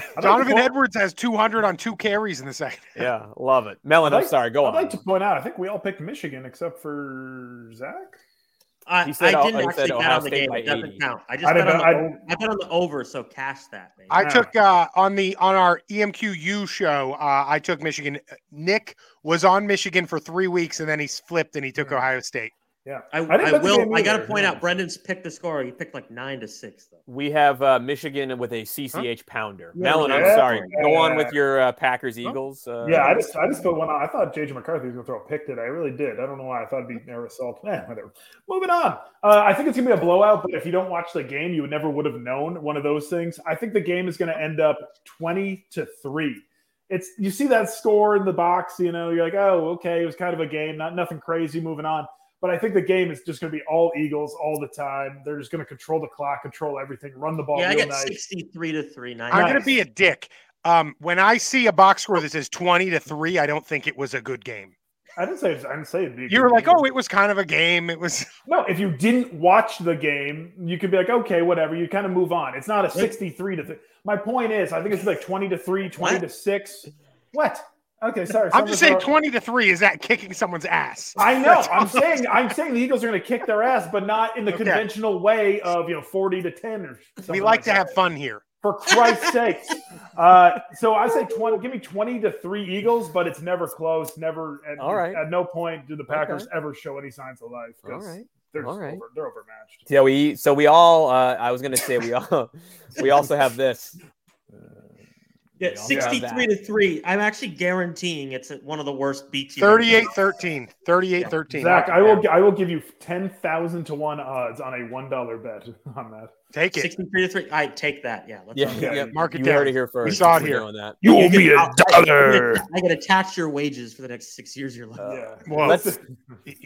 I'd Donovan like to Edwards has 200 on two carries in the second. Yeah, love it. Melon, I'd I'm like- sorry. Go point- on. I'd like to point out, I think we all picked Michigan except for Zach. I, He said I O- didn't he actually said bet Ohio on the State game. by It doesn't 80. count. I just I bet didn't. on, the, I, over- I bet on the over, so cash that. Man. I Yeah. took uh, on the on our E EMQU show. Uh, I took Michigan. Nick was on Michigan for three weeks, and then he flipped and he took Ohio State. yeah. I, didn't I bet the game will. I got to either, point no. out Brendan's picked the score. He picked like nine to six though. we have uh, Michigan with a CCH pounder. Yeah, Melon, I'm yeah. sorry. Go on Yeah. with your uh, Packers Eagles. Uh, Yeah, I just I just put one on. I thought JJ McCarthy was going to throw a pick today. I really did. I don't know why. I thought it'd be nervous assault. Eh, whatever. Moving on. Uh, I think it's going to be a blowout, but if you don't watch the game, you never would have known one of those things. I think the game is going to end up 20 to 3. It's you see that score in the box, you know, you're like, "Oh, okay, it was kind of a game, not nothing crazy, moving on." But I think the game is just going to be all Eagles all the time. They're just going to control the clock, control everything, run the ball yeah, I real got nice. sixty-three to three. Nine. I'm Nice. gonna be a dick. Um, when I see a box score that says 20 to three, I don't think it was a good game. I didn't say I didn't say it'd be a You good were like, game. oh, it was kind of a game. It was. No, if you didn't watch the game, you could be like, okay, whatever. You kind of move on. It's not a 63 to th- My point is, I think it's like 20 to 3, 20 to 6. What? Okay, sorry. I'm something's just saying wrong. 20 to three is that kicking someone's ass. I know. I'm saying I'm saying the Eagles are going to kick their ass, but not in the Okay. conventional way of, you know, 40 to 10 or something. We like to that. have fun here. for Christ's sake. Uh, so I say 20, give me 20 to three Eagles, but it's never close. Never. At, All right. At no point do the Packers ever show any signs of life. 'cause All right. They're, just All right. over, they're overmatched. Yeah, we so we all. Uh, I was gonna say we all. we also have this. Yeah, Yeah, I'll grab sixty-three to three. I'm actually guaranteeing it's at one of the worst BT. 38 13. 38 13. Zach, I will I will give you ten thousand to one odds on a one dollar bet on that. Take it. Sixty-three to three. I take that. Yeah. Let's Yeah, Okay. yeah, Mark it you down. heard it here first. saw it We're here. doing that. You owe me a dollar. I can attach your wages for the next six years of your life. Yeah. Whoa. Let's let's